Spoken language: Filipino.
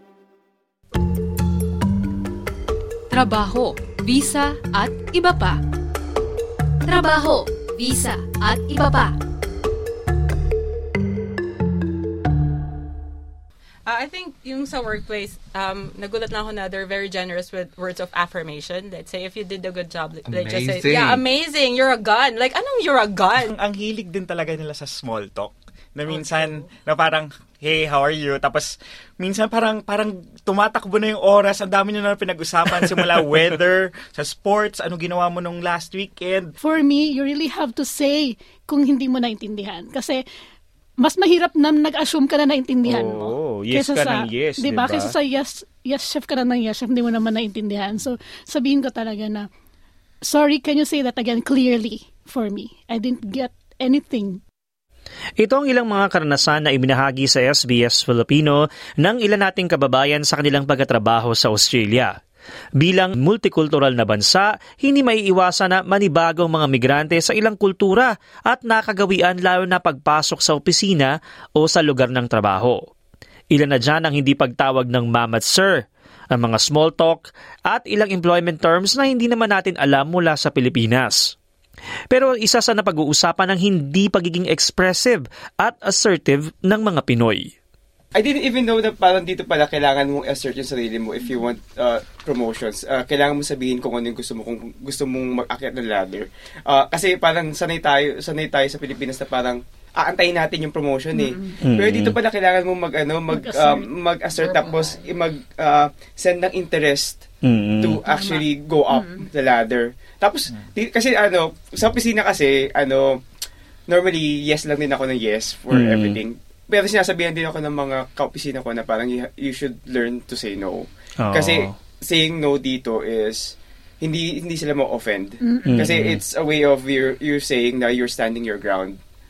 Trabaho, visa at iba pa. Trabaho, visa at iba pa. Uh, I think yung sa workplace, um, nagulat na ako na they're very generous with words of affirmation. Let's say if you did a good job, they just say, Amazing. yeah, amazing, you're a gun. Like, anong you're a gun? ang, ang hilig din talaga nila sa small talk. Na minsan, na parang, hey, how are you? Tapos, minsan parang, parang tumatakbo na yung oras. Ang dami nyo na pinag-usapan. Simula weather, sa sports, ano ginawa mo nung last weekend. for me, you really have to say kung hindi mo naintindihan. Kasi mas mahirap na nag-assume ka na naintindihan mo. Oo, yes Kesa ka sa, ng yes, di ba? di ba? Kesa sa yes, yes chef ka na ng yes chef, hindi mo naman naintindihan. So, sabihin ko talaga na, sorry, can you say that again clearly for me? I didn't get anything. Ito ang ilang mga karanasan na ibinahagi sa SBS Filipino ng ilan nating kababayan sa kanilang pagkatrabaho sa Australia. Bilang multikultural na bansa, hindi maiiwasan na manibagong mga migrante sa ilang kultura at nakagawian lalo na pagpasok sa opisina o sa lugar ng trabaho. Ilan na dyan ang hindi pagtawag ng ma'am at sir, ang mga small talk at ilang employment terms na hindi naman natin alam mula sa Pilipinas. Pero isa sa napag-uusapan ang hindi pagiging expressive at assertive ng mga Pinoy. I didn't even know na parang dito pala kailangan mong assert yung sarili mo if you want uh, promotions. Uh, kailangan mo sabihin kung ano yung gusto mo, kung gusto mong mag-akyat ng ladder. Uh, kasi parang sanay tayo, sanay tayo sa Pilipinas na parang aantayin natin yung promotion eh. Pero dito pala kailangan mo mag ano mag Mag-assert. um, mag-assert tapos i- mag uh, send ng interest Mm. to actually go up the ladder. Tapos di, kasi ano sa opisina kasi ano normally yes lang din ako ng yes for Mm. everything. Pero sinasabihan din ako ng mga kaopisina ko na parang you, you should learn to say no. Oo. Kasi saying no dito is hindi hindi sila mo offend. Mm. Kasi it's a way of you you saying na you're standing your ground.